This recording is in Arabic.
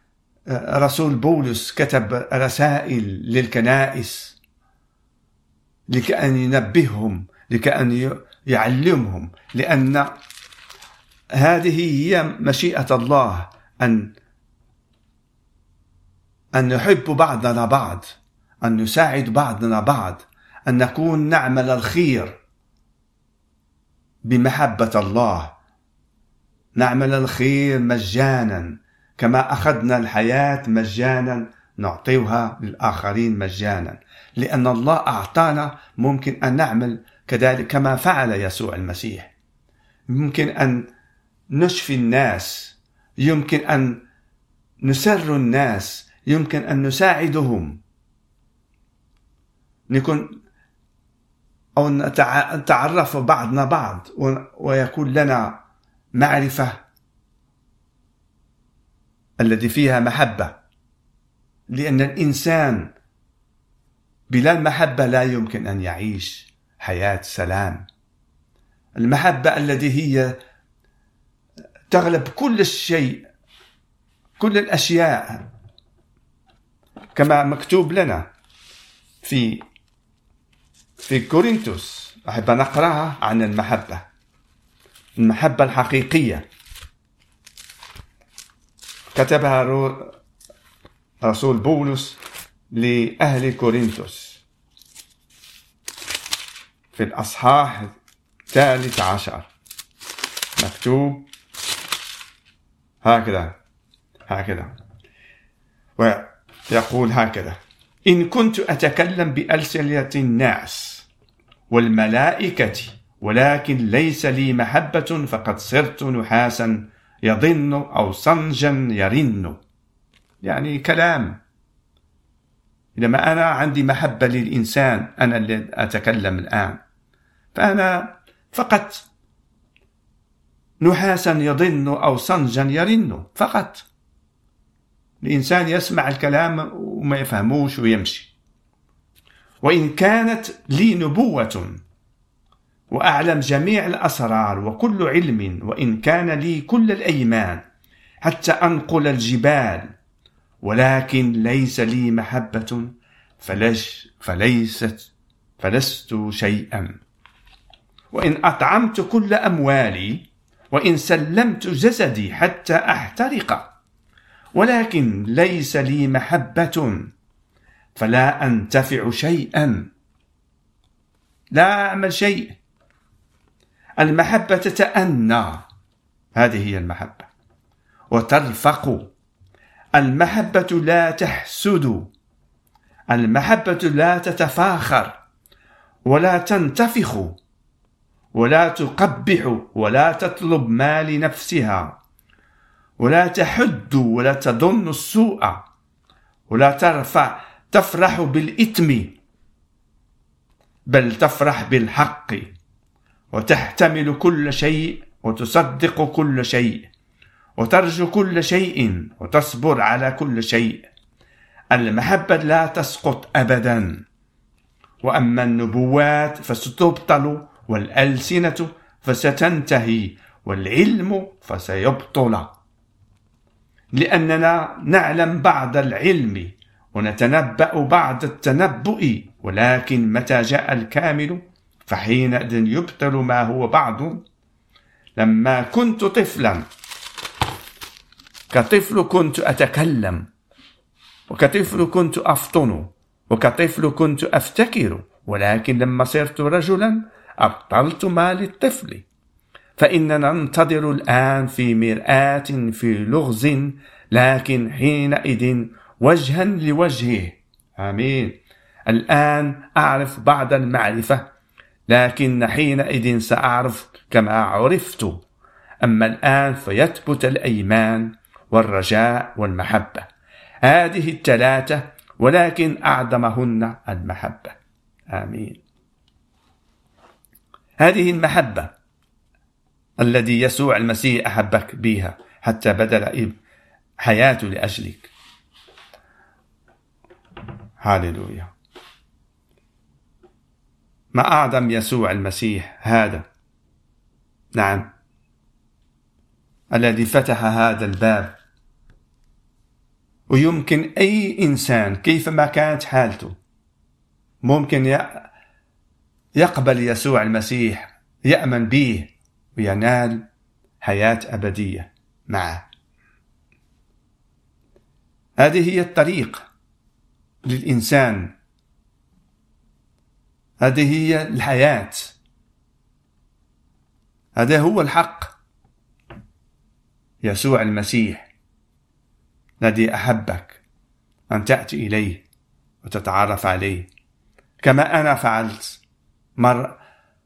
رسول بولس كتب رسائل للكنائس لكأن ينبههم لكأن يعلمهم لأن هذه هي مشيئة الله أن أن نحب بعضنا بعض أن نساعد بعضنا بعض أن نكون نعمل الخير بمحبة الله. نعمل الخير مجانا كما أخذنا الحياة مجانا نعطيها للآخرين مجانا. لأن الله أعطانا ممكن أن نعمل كذلك كما فعل يسوع المسيح. ممكن أن نشفي الناس يمكن أن نسر الناس يمكن أن نساعدهم. نكون أو نتعرف بعضنا بعض ويكون لنا معرفة التي فيها محبة. لأن الإنسان بلا المحبة لا يمكن أن يعيش حياة سلام. المحبة التي هي تغلب كل الشيء كل الأشياء. كما مكتوب لنا في في كورنثوس. أحب نقرأها عن المحبة. المحبة الحقيقية. كتبها رسول بولس لأهل كورنثوس. في الأصحاح الثالث عشر. مكتوب هكذا. هكذا. ويقول هكذا. إن كنت أتكلم بألسنة الناس والملائكة ولكن ليس لي محبة فقد صرت نحاسا يضن أو صنجا يرن. يعني كلام. لما أنا عندي محبة للإنسان أنا اللي أتكلم الآن. فأنا فقط نحاسا يضن أو صنجا يرن فقط. الإنسان يسمع الكلام وما يفهموش ويمشي. وإن كانت لي نبوة وأعلم جميع الأسرار وكل علم وإن كان لي كل الأيمان حتى أنقل الجبال ولكن ليس لي محبة فلش فليست فلست شيئا. وإن أطعمت كل أموالي وإن سلمت جسدي حتى أحترق ولكن ليس لي محبة. فلا أنتفع شيئا. لا أعمل شيء. المحبة تتأنى. هذه هي المحبة. وترفق. المحبة لا تحسد. المحبة لا تتفاخر. ولا تنتفخ. ولا تقبح. ولا تطلب ما لنفسها ولا تحد ولا تظن السوء ولا ترفع تفرح بالإثم بل تفرح بالحق وتحتمل كل شيء وتصدق كل شيء وترجو كل شيء وتصبر على كل شيء. المحبة لا تسقط أبدا. وأما النبوات فستبطل والألسنة فستنتهي والعلم فسيبطل. لأننا نعلم بعض العلم ونتنبأ بعض التنبؤ ولكن متى جاء الكامل؟ فحينئذ يبطل ما هو بعض لما كنت طفلا كطفل كنت أتكلم وكطفل كنت أفطن وكطفل كنت أفتكر ولكن لما صرت رجلا أبطلت ما للطفل. فإننا ننتظر الآن في مرآة في لغز لكن حينئذ وجها لوجهه. آمين. الآن أعرف بعض المعرفة لكن حينئذ سأعرف كما عرفت. أما الآن فيثبت الأيمان والرجاء والمحبة. هذه الثلاثة ولكن أعظمهن المحبة. آمين. هذه المحبة. الذي يسوع المسيح أحبك بها حتى بدل حياته لأجلك. هاليلويا. ما أعظم يسوع المسيح هذا؟ نعم. الذي فتح هذا الباب. ويمكن أي إنسان كيفما كانت حالته ممكن يقبل يسوع المسيح يأمن به وينال حياة أبدية معه. هذه هي الطريق للإنسان. هذه هي الحياة. هذا هو الحق. يسوع المسيح الذي أحبك أن تأتي إليه وتتعرف عليه. كما أنا فعلت مر